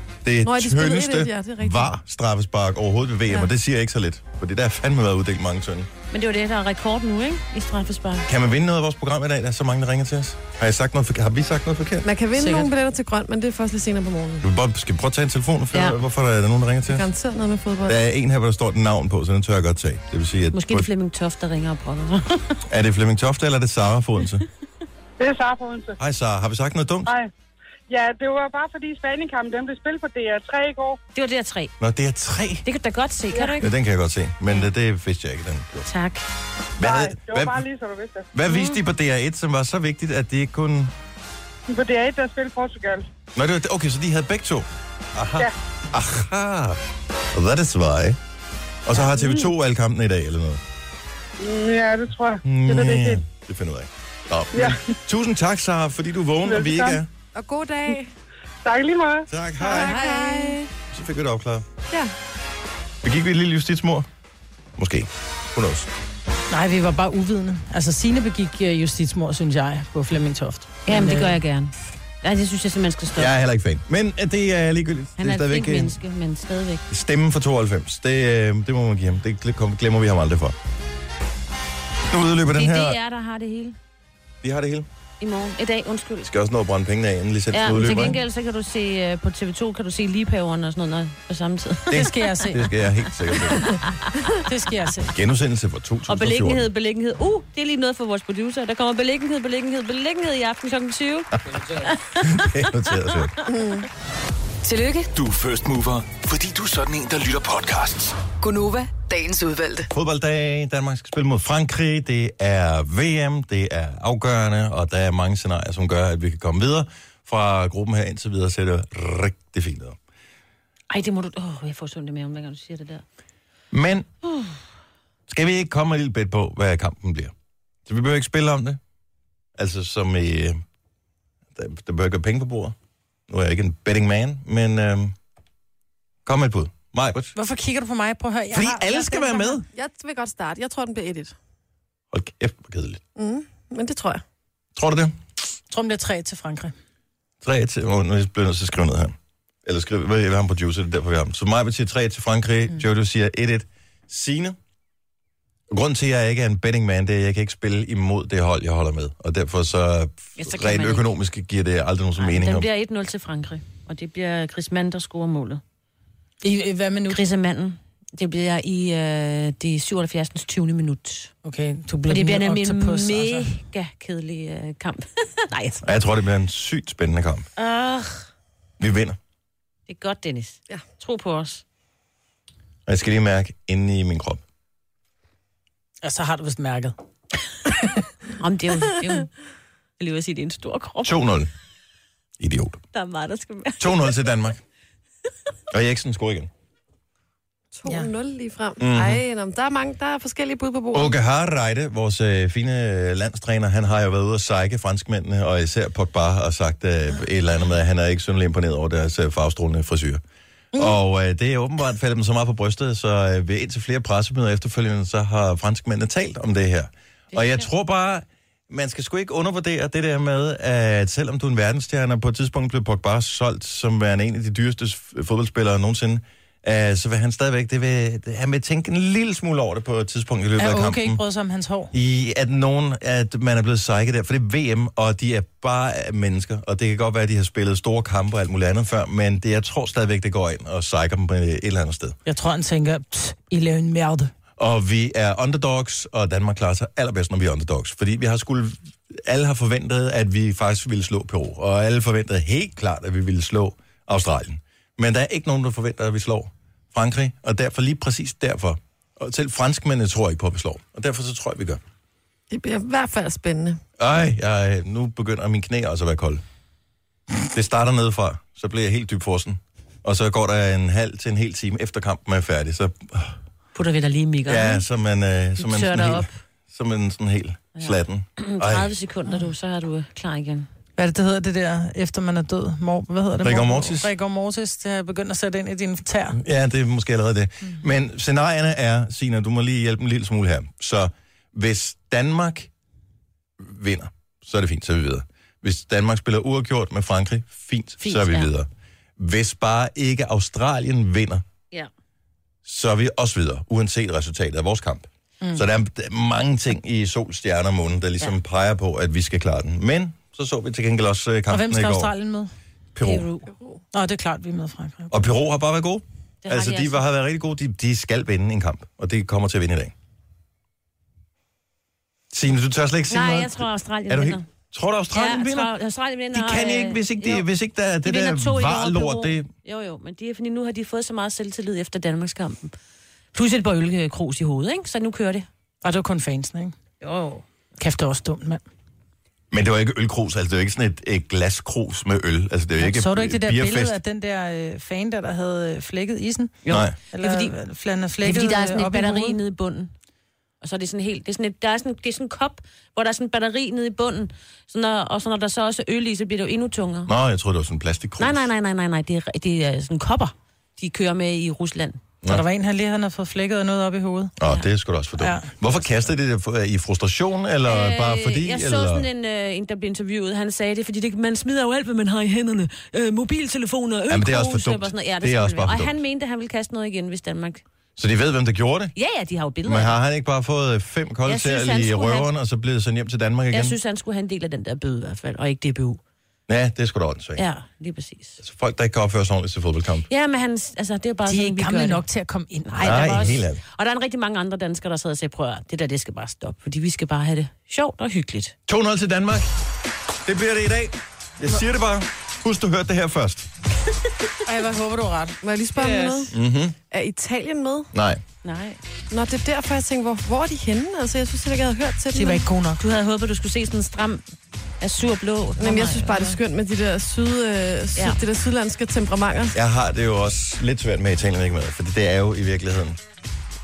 Det Nå, er de spillede tyndeste 1-1, ja, det er rigtigt. var straffespark overhovedet ved VM, ja. Ja. og det siger jeg ikke så lidt. Fordi der har fandme været uddelt mange tynde. Men det var det, der er rekord nu, ikke? I straffespark. Kan man vinde noget af vores program i dag? Der er så mange, der ringer til os. Har, jeg sagt noget forkert? har vi sagt noget forkert? Man kan vinde Sikkert. Sikkert. nogle billetter til grøn, men det er først lidt senere på morgenen. Du vil bare, skal prøve at tage en telefon og finde Ja. ja. hvorfor der er nogen, der ringer til os. Garanteret noget med fodbold. Der er en her, hvor der står et navn på, så den tør jeg godt tage. Det vil sige, at Måske det er Flemming Toft, der ringer og brokker sig. er det Flemming Tofte, eller er det Sara Fodense? Det er Sara Odense. Hej Sara, har vi sagt noget dumt? Hej. Ja, det var bare fordi Spanien-kampen, den blev spillet på DR3 i går. Det var der tre. Nå, det er tre. Det kan du da godt se, kan du ikke? Ja, den kan jeg godt se, men øh, det vidste jeg ikke, den gjorde. Tak. Hvad, Nej, havde- det var hvad, bare lige, så du vidste det. hvad viste de på DR1, som var så vigtigt, at de ikke kunne... På DR1, der spillede Portugal. Nå, det var, okay, så de havde begge to. Aha. Ja. Aha. Og that is why. Og så har TV2 alle kampene i dag, eller noget? Mm, Ja, det tror jeg. Det Mm. er det, det, er- det finder jeg ud af. Nå, men, Ja. Tusind tak, Sara, fordi du vågnede, og vi ikke er. Velbekomme. Og god dag. Tak lige meget. Tak, hej. Hej. Så fik vi det opklaret. Ja. Begik vi et lille justitsmord? Måske. Who knows? Nej, vi var bare uvidende. Altså, Signe begik øh, justitsmord, synes jeg, på Flemming Toft. Jamen, det øh, gør jeg gerne. Nej, det synes jeg simpelthen skal stoppe. Jeg er heller ikke fan. Men øh, det er ligegyldigt. Han det er, er et fint øh, menneske, men stadigvæk. Stemmen for 92, det, øh, det må man give ham. Det gl- glemmer vi ham aldrig for. Nu udløber den Det er her. DR, der har det hele Vi har det hele. i morgen. I dag, undskyld. Vi skal også nå at brænde pengene af, inden licensen Ja, men til udløber. ikke? gengæld så kan du se øh, på TV2, kan du se ligehaverne og sådan noget når- på samme tid. Det skal jeg se. Det skal jeg helt sikkert med. Det skal jeg se. Genudsendelse fra 2014. Og beliggenhed, beliggenhed. Uh, det er lige noget for vores producer. Der kommer beliggenhed, beliggenhed, beliggenhed i aften kl. 20. Det er noteret, så. Tillykke, Du er first mover, fordi du er sådan en, der lytter podcasts. Gunova, dagens udvalgte. Fodbolddag, Danmark skal spille mod Frankrig, det er VM, det er afgørende, og der er mange scenarier, som gør, at vi kan komme videre. Fra gruppen her indtil videre ser det rigtig fint ud. Ej, det må du... Åh, oh, jeg får sundt det med, hver gang du siger det der. Men skal vi ikke komme med et lille bet på, hvad kampen bliver? Så vi behøver ikke spille om det. Altså som i... øh, Der, der behøver ikke være penge på bordet. Nu er jeg ikke en betting man, men øh, kom med et bud. Majbert. Hvorfor kigger du på mig? Prøv at høre. Jeg Fordi har- alle jeg- skal være med. Jeg vil godt starte. Jeg tror, den bliver 1-1. Hold kæft, hvor kedeligt. Mm. Men det tror jeg. Tror du det? Jeg tror, den bliver 3 til Frankrig. 3 til... Oh, nu bliver jeg nødt til at skrive ned her. Eller skrive... Hvad er han producer? Det er derfor, vi har ham. Så Majbert siger 3 til Frankrig. Mm. Jojo siger 1-1. Signe. Og Grunden til, at jeg ikke er en betting man, det er, at jeg kan ikke spille imod det hold, jeg holder med. Og derfor så, Ja, så rent kan man ikke. økonomisk giver det aldrig nogen som Ej, mening. den om. bliver 1-0 til Frankrig. Og det bliver Chris Mann, der scorer målet. I, øh, i hvad minut? Chris er manden. Det bliver i øh, det 77. 20. minut. Okay, du bliver, Og det bliver den nemlig en octopus, altså. mega kedelig øh, kamp. Nej, jeg tror- Og jeg tror, det bliver en sygt spændende kamp. Ah, Vi vinder. det er godt, Dennis. Ja. Tro på os. Og jeg skal lige mærke inde i min krop. Ja, så har du vist mærket. Om det er jo... Det er jo jeg vil lige ved at sige, det er en stor krop, 2-0. Idiot. der er meget, der skal være. 2-0 til Danmark. Og Eriksen scorer igen. 2-0 ja. lige frem. Mhm. Mm-hmm. Ej, nå, men der er mange, der er forskellige bud på bordet. Åke Harreide, vores øh, fine øh, landstræner, han har jo været ude og sejke franskmændene, og især Pogba, og sagt øh, et eller andet med, at han er ikke synderlig imponeret over deres øh, farvestrålende frisyr. Mm. Og øh, det er åbenbart faldet dem så meget på brystet, så øh, ved indtil flere pressemøder efterfølgende, så har franskmændene talt om det her. Og jeg tror bare, man skal sgu ikke undervurdere det der med, at selvom du er en verdensstjerne, og på et tidspunkt blev Pogba solgt som værende en af de dyreste s- fodboldspillere nogensinde, øh, så vil han stadigvæk, det vil, det- han vil tænke en lille smule over det på et tidspunkt i løbet af Er okay kampen ikke brød sig om hans hår? i, at nogen, at man er blevet psyket der, for det er VM, og de er bare mennesker, og det kan godt være, at de har spillet store kampe og alt muligt andet før, men det, jeg tror stadigvæk, det går ind og psyker dem på et eller andet sted. Jeg tror, han tænker, "Pst, I laver en merde. Og vi er underdogs, og Danmark klarer sig allerbedst, når vi er underdogs, fordi vi har skulle, alle har forventet, at vi faktisk ville slå Peru, og alle forventede helt klart, at vi ville slå Australien. Men der er ikke nogen, der forventer, at vi slår Frankrig, og derfor lige præcis derfor, og selv franskmændene tror ikke på, at vi slår, og derfor så tror jeg, vi gør. Det bliver i hvert fald spændende. Ej, jeg, nu begynder mine knæ også at være kolde. Det starter nedefra, så bliver jeg helt dyb forsen. Og så går der en halv til en hel time efter kampen er færdig, så, Putter vi dig lige, Mika. ja, så er man, øh, så er man tør sådan dig helt, op. så er man sådan helt slatten. Ej, 30 Mm, sekunder, du, så er du øh, klar igen. Hvad er det, det hedder det der, efter man er død? Mor, hvad hedder det? Rigor Mor- mortis. Rigor mortis, det har jeg begyndt at sætte ind i din tær. ja, det er måske allerede det. Men scenarierne er, Sina, du må lige hjælpe en lille smule her. Så hvis Danmark vinder, så er det fint, så er vi videre. Hvis Danmark spiller uafgjort med Frankrig, fint, fint Fint, så er vi ja. videre. Hvis bare ikke Australien vinder, Ja. så er vi også videre, uanset resultatet af vores kamp. Mm. Så der er, der er mange ting i sol, stjerner og månen, der ligesom ja. peger på, at vi skal klare den. Men så så vi til gengæld også øh, Og kampen hvem i skal går. Australien med? Peru. Nå, det er klart, vi er med Frankrig. Og Peru har bare været gode. Det har altså, de de, altså. har været rigtig gode. De, de skal vinde en kamp, og det kommer til at vinde i dag. Signe, du tør slet ikke sige Nej, noget. jeg tror, Australien er du vinder. helt... Tror du, Australien ja, jeg vinder? tror, Australien vinder. De kan ikke, øh, hvis ikke, de, jo. hvis ikke der er det vinder to der i går, varlort. Peru. Det, Jo, jo, men de, er- fordi nu har de fået så meget selvtillid efter Danmarkskampen. Plus et bølgekrus i hovedet, ikke? Så nu kører det. Og det var kun fansen, ikke? Jo. Kæft, det er også dumt, mand. men det var ikke ølkrus, altså det var ikke sådan et, et glaskrus med øl. Altså det var ikke Så du ikke det der bierfest. billede af den der øh, fan, der, der havde øh, flækket isen? Nej. Eller Det er fordi, flandet Det er flækket fordi, der er sådan øh, et op i batteri hovedet? nede i bunden. Og så er det sådan helt... Det er sådan et, der er sådan, det er sådan en kop, hvor der er sådan et batteri nede i bunden. Så når, og så når der så også er øl i, så bliver det jo endnu tungere. Nå, jeg tror det var sådan en plastikkrus. Nej, nej, nej, nej, nej, nej. Det er, det er sådan kopper, de kører med i Rusland. Og der var en her lige, han har fået flækket noget op i hovedet. Åh, det er sgu da også for dumt. Ja. Hvorfor kastede det det For- i frustration, eller øh, bare fordi? jeg så eller? sådan en, øh, en, der blev interviewet. Han sagde det, fordi det, man smider jo alt, hvad man har i hænderne. Øh, mobiltelefoner, øl, Jamen, det er også for dumt. Og sådan noget. Ja, det, Det er skal også man bare være. for Og han dumt. mente, at han ville kaste noget igen, hvis Danmark... Så de ved, hvem der gjorde det? Ja, ja, de har jo billeder. Men af det. har han ikke bare fået øh, fem kolde Jeg synes, tæer han i skulle have- røveren, og så blevet sendt hjem til Danmark igen? Jeg synes, han skulle have en del af den der bøde i hvert fald, og ikke DBU. Ja, det er sgu da åndssvagt. Ja. Ja, lige præcis. Altså, folk, der ikke kan opføre sig ordentligt til fodboldkamp. Ja, men han, altså, det er bare De er sådan, ikke vi gør gamle det. nok til at komme ind. Ej, der Nej, var også... helt ærligt. Og der er en rigtig mange andre danskere, der sad og sagde, prøv at høre, det der, det skal bare stoppe, fordi vi skal bare have det sjovt og hyggeligt. 2-0 til Danmark. Det bliver det i dag. Jeg siger det bare. Husk, du hørte det her først. Ej, hvad håber du har ret. Må jeg lige spørge yes. om noget? Mm-hmm. Er Italien med? Mhm. Nej. Nej. Nå, det er derfor, jeg tænker, hvor, hvor er de henne? Altså, jeg synes slet ikke, jeg havde hørt til De dem. var ikke gode nok. Du havde håbet, du skulle se sådan en stram azurblå. Men jeg synes bare, det er skønt med de der syd, øh, syd, Ja. ja. det der sydlandske temperamenter. Jeg har det jo også lidt svært med, at Italien ikke er med, for det er jo i virkeligheden